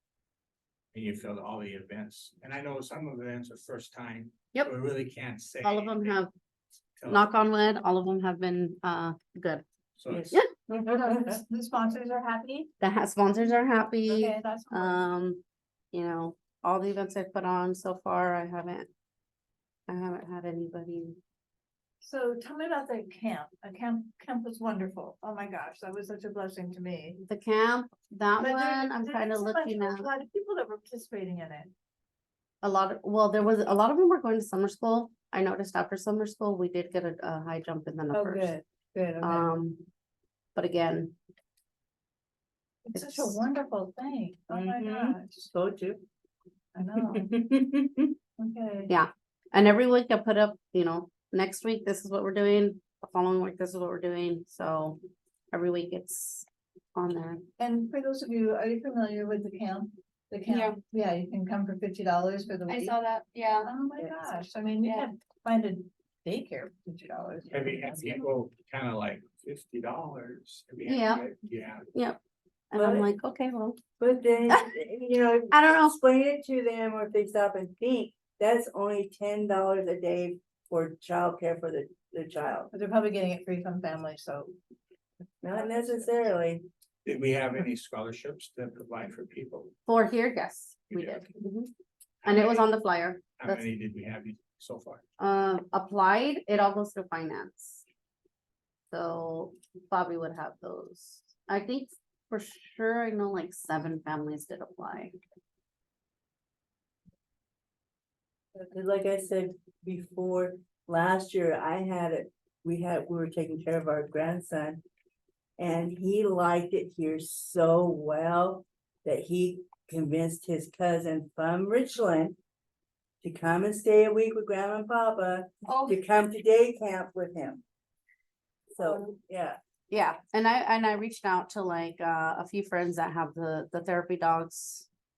And you fill all the events. And I know some of the events are first time. Yep. We really can't say. All of them have, till- knock on wood, all of them have been, uh, good. So it's, yeah. The sponsors are happy. The ha- sponsors are happy. Okay, that's. cool. Um, you know, all the events I've put on so far, I haven't. I haven't had anybody, So tell me about the camp. A camp, camp was wonderful. Oh my gosh, that was such a blessing to me. the camp, that But there- one, I'm there kind was of a bunch- looking there was at. A lot of people that were participating in it. A lot of, well, there was, a lot of them were going to summer school. I noticed after summer school, we did get a, a high jump in the Oh, numbers. good, good. okay. Um, but again, It's such a it's- Mm-hmm. wonderful thing. Oh my Mhm. gosh, Go to. I know. Okay. Yeah. and every week I put up, you know, next week, this is what we're doing, the following week, this is what we're doing, so. Every week it's on there. And for those of you, are you familiar with the camp? The camp, yeah, you can come for fifty dollars for the week. that, yeah. Oh my Yes. gosh, I mean, you Yeah. can find a daycare for fifty dollars. have you had people kind of like fifty dollars? Yeah. Yeah. And I'm But- like, okay, well, But then, you know, I don't know, explain it to them or if they stop and think, that's only ten dollars a day for childcare for the, the child. But they're probably getting it free from families, so. Not necessarily. Did we have any scholarships that provide for people? For here, yes, we Yeah. did. Mhm. And it was on the flyer, How That's- many did we have so far? um, applied, it all goes through finance. So Bobby would have those. I think for sure, I know like seven families did apply. Cause Mm-hmm. like I said before, last year I had it, we had, we were taking care of our grandson. And he liked it here so well that he convinced his cousin from Richland. To come and stay a week with grandma and papa, Oh. to come to day camp with him. So, yeah, Yeah, and I, and I reached out to like, uh, a few friends that have the, the therapy dogs